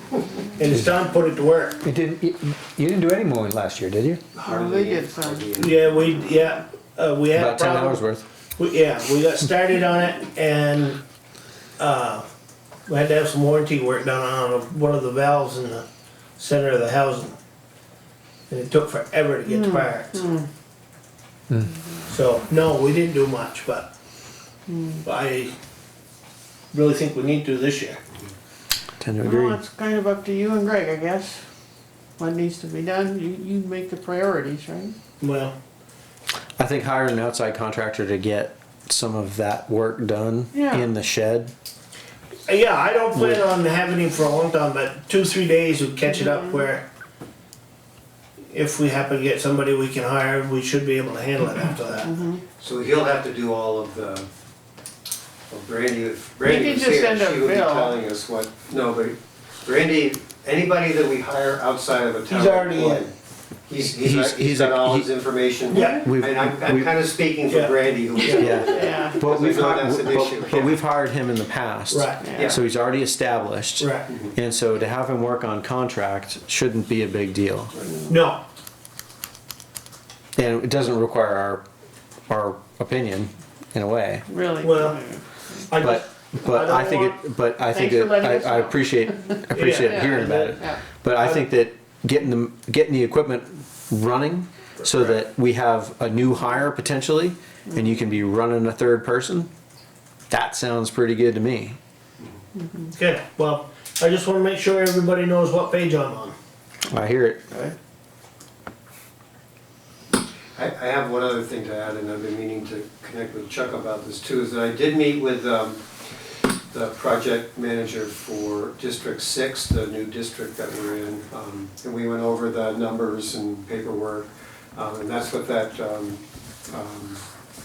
And it's time to put it to work. you didn't, you you didn't do any mowing last year, did you? Hardly they did any- some. hardly any. Yeah, we, yeah, uh, we had a About ten problem. hours worth. We- Yeah, we got started on it and, uh, we had to have some warranty work done on one of the valves in the center of the housing. And it took forever to get the parts. So, no, we didn't do much, but I really think we need to this year. Tend to agree. Well, it's kind of up to you and Greg, I guess. What needs to be done, you, you make the priorities, right? Well, I think hiring an outside contractor to get some of that work done Yeah. in the shed. yeah, I don't plan on having him for a long time, but two, three days we catch it up where if we happen to get somebody we can hire, we should be able to handle it after that. So he'll have to do all of the, well, Brandy, if can Brandy was just here, send a she would be bill. telling us what, no, but Brandy, anybody that we hire outside of a town. He's already employee, in. He's, He's- he's, he's he's got a- all he- his information. Yeah. We've- And I'm, I'm we've- kinda speaking Yeah. for Brandy, who. Yeah. Yeah. But we've, I know hi- that's an issue. but, but we've hired him in the past. Right, Yeah. So he's already established. right. And so to have him work on contract shouldn't be a big deal. No, And it doesn't require our, our opinion in a way. Really? Well, I But, just, but I I think don't it, but I think Thanks it, for letting I, us I know. appreciate, appreciate Yeah. hearing about it. Yeah. But I think that getting the, getting the equipment running so that we have a new hire potentially and you can be running a third person, that sounds pretty good to me. okay, well, I just wanna make sure everybody knows what page I'm on. I hear it. I, I have one other thing to add, and I've been meaning to connect with Chuck about this too, is that I did meet with, um, the project manager for District Six, the new district that we're in, um, and we went over the numbers and paperwork, um, and that's what that, um, um,